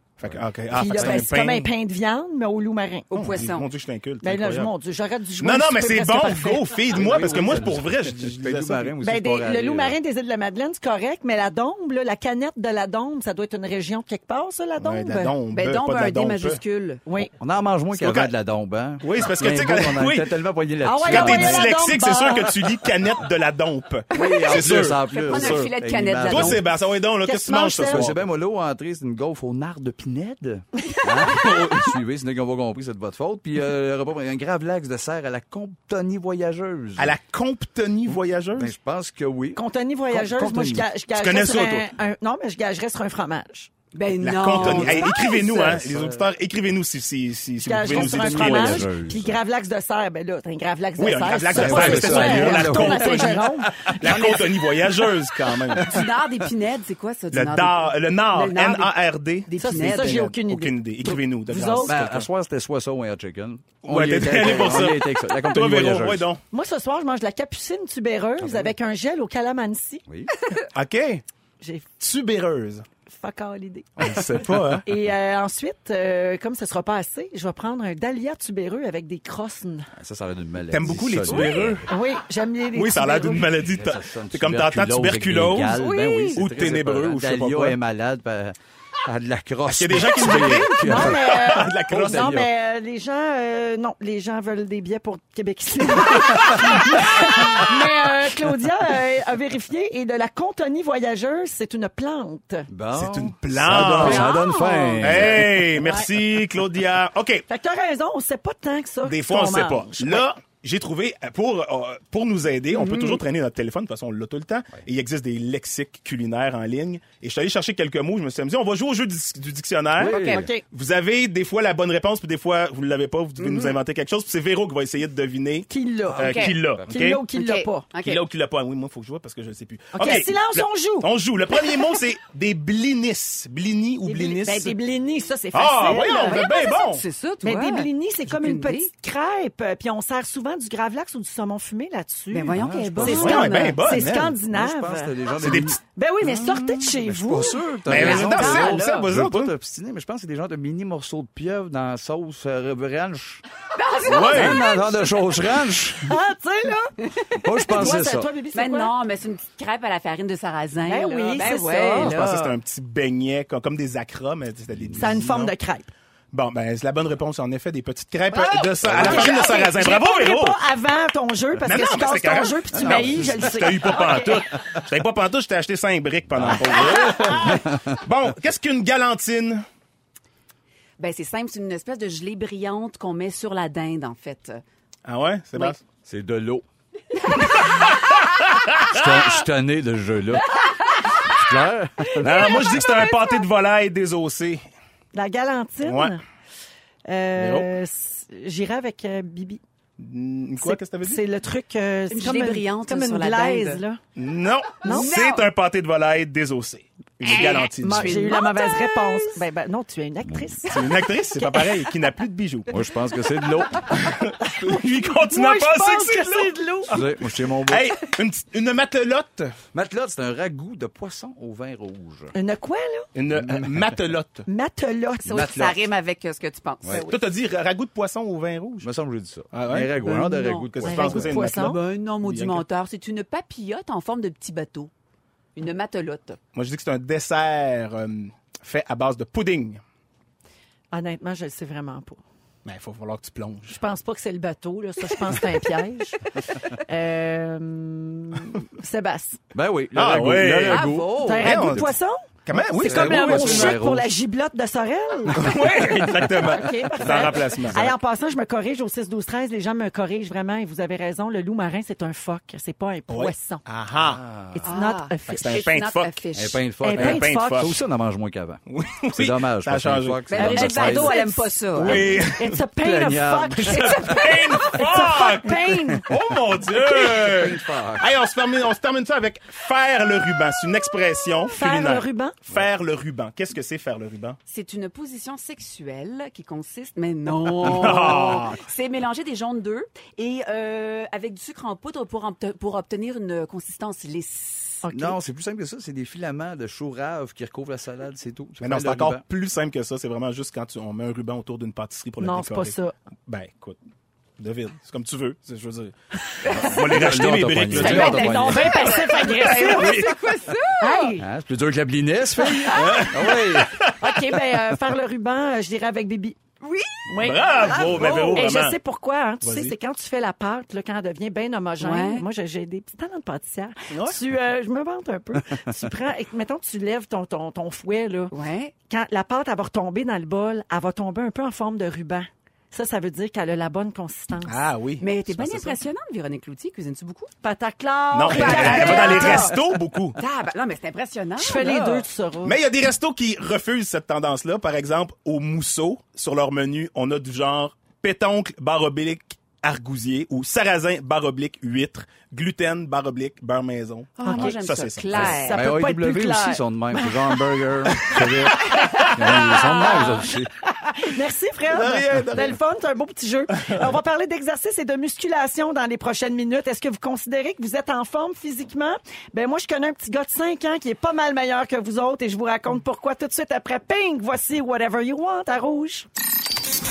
Fait que, OK. Ah, Puis fait que là, c'est ben, un c'est pain. Oh, comme un pain de viande, mais au loup marin. Au Mon Dieu, poisson. Mon Dieu, je suis inculte. Ben là, je- incroyable. mon Dieu, j'aurais du Non, non, mais c'est bon, go, feed-moi, Oui, parce que oui, moi, ça- pour vrai, je, je c'est disais un ça. loup-marin aussi, Ben, c'est des- pas rare, euh, le loup là. marin des îles de la Madeleine, c'est correct, mais la dombe, là, la canette de la dombe, ça doit être une région de quelque part, ça, la dombe? Ouais, de la dombe, Ben, donc, pas de la hein. un D dombe. majuscule. Oui. On en mange moins pas qu'avant quand- de la dombe, hein? Oui, c'est parce que, tu sais, L'imbo, quand- on oui. était tellement poigné là-dessus. Ah ouais, Quand ouais, t'es ouais, la dyslexique, dombe, c'est sûr bah. que tu lis canette de la dompe. en c'est plus, sûr. en plus, Fais prendre c'est un sûr. filet de canette Avec de la l'image. Toi, dombe. c'est Sébastien, ouais, donc, là, qu'est-ce que tu manges ce Qu'est-ce que soir? tu C'est bien, moi, là, au entrée, c'est une gaufre au nard de Pinède. Hein? Suivez, sinon, qu'on va compris, c'est de votre faute. Puis, euh, le repas, un grave lax de serre à la Comptonie voyageuse. À la Comptonie voyageuse? Ben, je pense que oui. Contenu voyageuse, Contenu. moi, je, ga- je gagerais connais sur ça, un, un- Non, mais je gagerais sur un fromage. Ben hein. la non. Comptonie. Hey, tu écrivez-nous, hein, ça. les auditeurs, écrivez-nous si, si, si, si Je vous pouvez gagerais nous sur un éduquer là-dessus. fromage, voyageuse. puis gravlax de serre. Ben là, t'as un gravlax de Oui, serre. un gravlax de c'est serre, pas- mais c'est c'est pas ça, un- la la Comptonie. Saint-Jérôme. La Comptonie voyageuse, quand même. Du nord des Pinèdes, c'est quoi ça? Du Le, nord Nord, des- le Nord, le Nord des- N-A-R-D. Des Ça, c'est- Pinèdes. ça, j'ai aucune idée. ben, Aucune idée. Écrivez-nous. de Vous grâce. autres? Ben, à soir, c'était soit ça ou un hot chicken. On Ouais, y t'es était, allé pour on ça. y était avec ça. La Toi, Comptonie Véro, voyageuse. ouais, donc. Moi, ce soir, je mange de la capucine Ah ben tubéreuse avec un gel au calamansi. Oui. OK. J'ai Tubéreuse. fuck all idée. On ne sait pas, hein? Et euh, ensuite, euh, comme ce sera pas assez, je vais prendre un dahlia tubéreux avec des crosses. Ça, ça a l'air d'une maladie. T'aimes beaucoup les solide. tubéreux? Oui, j'aime bien les Oui, ça a l'air tubéreux. d'une maladie. Ben, Ça sonne C'est comme t'entends tuberculose. avec des gales. Ben Oui. c'est Ou très ténébreux, épeurant. ou je sais pas Dahlia quoi. est malade, puis elle- elle a de la crosse. Il y a des gens qui nous écrivent. Puis Non, elle- mais, euh, De la Oh, crosse, non, Dahlia. mais euh, les gens, euh, non, les gens veulent des billets pour Québec ici. mais euh, Claudia euh, a vérifié et de la contonie voyageuse, c'est une plante. Bon. C'est une plante. Ça donne, ça donne faim. euh, Hey, merci, Claudia. OK. Fait que t'as raison, on sait pas tant que ça. Des ce fois, on qu'on ne sait pas. mange. Là, j'ai trouvé, euh, pour, euh, pour nous aider, on Mm-hmm. peut toujours traîner notre téléphone, de toute façon, on l'a tout le temps. Et il existe des lexiques culinaires en ligne. Et je suis allé chercher quelques mots, je me suis amusé. On va jouer au jeu du, du dictionnaire. Oui. OK. Vous avez des fois la bonne réponse, puis des fois, vous ne l'avez pas, vous devez Mm-hmm. nous inventer quelque chose. Puis c'est Véro qui va essayer de deviner Qui l'a? euh, Ok. qui l'a. Qui l'a ou OK? qui l'a pas? OK. Qui l'a ou qui l'a pas. Oui, moi, il faut que je vois parce que je ne sais plus. OK, silence, Le- on joue. On joue. Le premier mot, c'est des blinis. Blini ou Des bl- blinis. Ben, des blinis, ça, c'est facile. ah, voyons, Voyons, ben c'est ça, bon. C'est ça, toi. Mais des blinis, c'est J'ai comme une aucune idée. petite crêpe. euh, Puis on sert souvent du gravlax ou du saumon fumé là-dessus. Ben Ah, voyons qu'elle est bonne. C'est Ouais, scan- ben, bonne, c'est elle. Moi, je pense que scandinave. les gens C'est des petites- Ben oui, Mmh. mais sortez de chez Je suis vous. pas sûr. t'as Mais raison, non, Véro. c'est Là, ça, vas-y, Je veux toi. pas t'obstiner, mais je pense que c'est des genres de mini morceaux de pieuvre dans la sauce euh, ranch. Ouais. Hein, Dans le genre de sauce ranch. Ah, tu sais, là. Moi, je Toi, pensais c'est ça. toi, bébé, c'est Ben quoi? non, mais c'est une petite crêpe à la farine de sarrasin. Ben là. oui, c'est ouais, ça. là. Je pensais que c'était un petit beignet, comme, comme des acras, mais c'était des Ça a une blinis, forme non? de crêpe. Bon, ben, c'est la bonne réponse, en effet, des petites crêpes de sa- à la Ah! Ok, farine de ok, sarrasin. je Bravo, répondrai Véro! pas avant ton jeu, parce Non, que non, je mais c'est casse ton correct. jeu, puis tu Non, maillis, je le sais. Ah, T'as eu pas pantoute. Je t'avais pas pantoute, je t'ai acheté 5 briques pendant la pause. Bon, qu'est-ce qu'une galantine? Ben c'est simple, c'est une espèce de gelée brillante qu'on met sur la dinde, en fait. Ah ouais, c'est Oui. bon. C'est de l'eau. Je suis- Je suis tanné de ce jeu-là. C'est clair? Non, non, moi, je dis que c'est un pâté de volaille désossé. La galantine. Ouais. Euh, c'est- J'irai avec euh, Bibi. Hmm, Quoi, C'est- qu'est-ce que t'avais dit? C'est le truc. euh, Une c'est comme gelée une- brillante Comme sur une la glaise, dinde. là. Non, Non. c'est un pâté de volaille désossé. Une galantine. Moi, J'ai eu C'est la mauvaise réponse. Ben, ben non, tu es une actrice. une actrice, c'est pas pareil, qui n'a plus de bijoux. Moi, je pense que c'est de l'eau. Lui, il continue à Moi, je penser que pense c'est que de l'eau. c'est de l'eau. Excusez, Moi, je tiens mon bout. Hey, une, petite- une matelote. Matelote, c'est un ragoût de poisson au vin rouge. Une quoi, là? Une euh, matelote. Matelote. Ça, aussi, ça rime avec euh, ce que tu penses. Toi, t'as dit ragoût de poisson au vin rouge. Je me semble que j'ai dit ça. Ah ouais? Un ragoût, un genre de Euh, non. ragoût de Qu'est-ce que poisson. tu penses que c'est une poisson. matelote? Ben non, maudit Bien que- menteur, c'est une papillote en forme de petit bateau. Une matelote. Moi, je dis que c'est un dessert euh, fait à base de pudding. Honnêtement, je le sais vraiment pas. Mais il faut falloir que tu plonges. Je pense pas que c'est le bateau, là. Ça, je pense que c'est un piège. Euh, Sébastien. Ben oui, le Ah ragoût. ouais. Le ragoût. Bravo! T'as un ouais, ragoût Oh, on- de poisson? Comment? Oui, Comme ragoût, un mot moi, c'est une chic vin pour rouge. la giblotte de Sorel? Oui, exactement. OK, C'est en remplacement. Hey, en passant, je me corrige au 6 12 13, les gens me corrigent vraiment et vous avez raison, le loup marin c'est un phoque, c'est pas un poisson. Ah ah. It's Ah. not a fish. c'est un It's pain de not phoque. a Ah, fish. Un pain de Un phoque. pain un pain de de phoque. phoque. Ça aussi, on en mange moins qu'avant. Oui, C'est oui. dommage. Ça a parce que changé. le phoque, c'est Ben, dans Brigitte un seize. Bardot, elle aime pas ça. hein. Oui. It's a pain of Plaignable. fuck. It's a Pain de fuck! pain. Oh mon Dieu! fuck. hey, on se termine, on se termine ça avec faire le ruban. C'est une expression Faire culinaire. le ruban? Faire le ruban. Qu'est-ce que c'est faire le ruban? C'est une position sexuelle qui consiste, mais non, c'est mélanger des jaunes d'œufs et euh, avec du sucre en poudre pour, en- pour obtenir une consistance lisse. OK. Non, c'est plus simple que ça. C'est des filaments de chou rave qui recouvrent la salade, c'est tout. Tu Mais non, fais c'est le encore ruban. plus simple que ça. C'est vraiment juste quand tu- on met un ruban autour d'une pâtisserie pour la Non, c'est décorer. pas ça. Ben, écoute, David, c'est comme tu veux. C'est- Je veux dire, on va les racheter, Là, mes t'as briques. pogné. là, tu Là, vois. t'as pogné. bien hein, passif-agressif. C'est quoi ça? Hey, Hein, c'est plus dur que la blinesse, fille. Ah oui. OK, ben euh, faire le ruban, euh, je dirais avec Bibi. Oui! Oui. Bravo, mais Véro, Et je vraiment. sais pourquoi. Hein. Tu Vas-y. sais, c'est quand tu fais la pâte, là, quand elle devient bien homogène. Ouais. Moi, j'ai- j'ai des petits talents de pâtissière. Ouais. Tu, euh, je me vante un peu. tu prends, et- mettons, tu lèves ton, ton, ton fouet, là. Ouais. Quand la pâte, elle va retomber dans le bol, elle va tomber un peu en forme de ruban. Ça, ça veut dire qu'elle a la bonne consistance. Ah oui. Mais t'es Je pensais bien ça. impressionnante, Véronique Loutier. Cuisines-tu beaucoup? Pataclard! Non, mais elle elle va dans les restos beaucoup. Tab- non, mais c'est impressionnant. Je fais les deux, tu sauras. Mais il y a des restos qui refusent cette tendance-là. Par exemple, au Mousseau, sur leur menu, on a du genre pétoncle, barre oblique, argousier ou sarrasin, barre oblique, huître, gluten, barre oblique, beurre maison. Ah, moi, Ok. j'aime Ça, ça. c'est ça. Clair. Ça Mais peut pas être OIW plus clair. aussi sont de même. C'est genre hamburger. c'est vrai. Ils sont de même, ça aussi. Merci, Fred. De rien, de C'était le fun, c'est un beau petit jeu. On va parler d'exercice et de musculation dans les prochaines minutes. Est-ce que vous considérez que vous êtes en forme physiquement? Ben moi, je connais un petit gars de 5 ans qui est pas mal meilleur que vous autres et je vous raconte pourquoi tout de suite après Pink. Voici Whatever You Want à Rouge.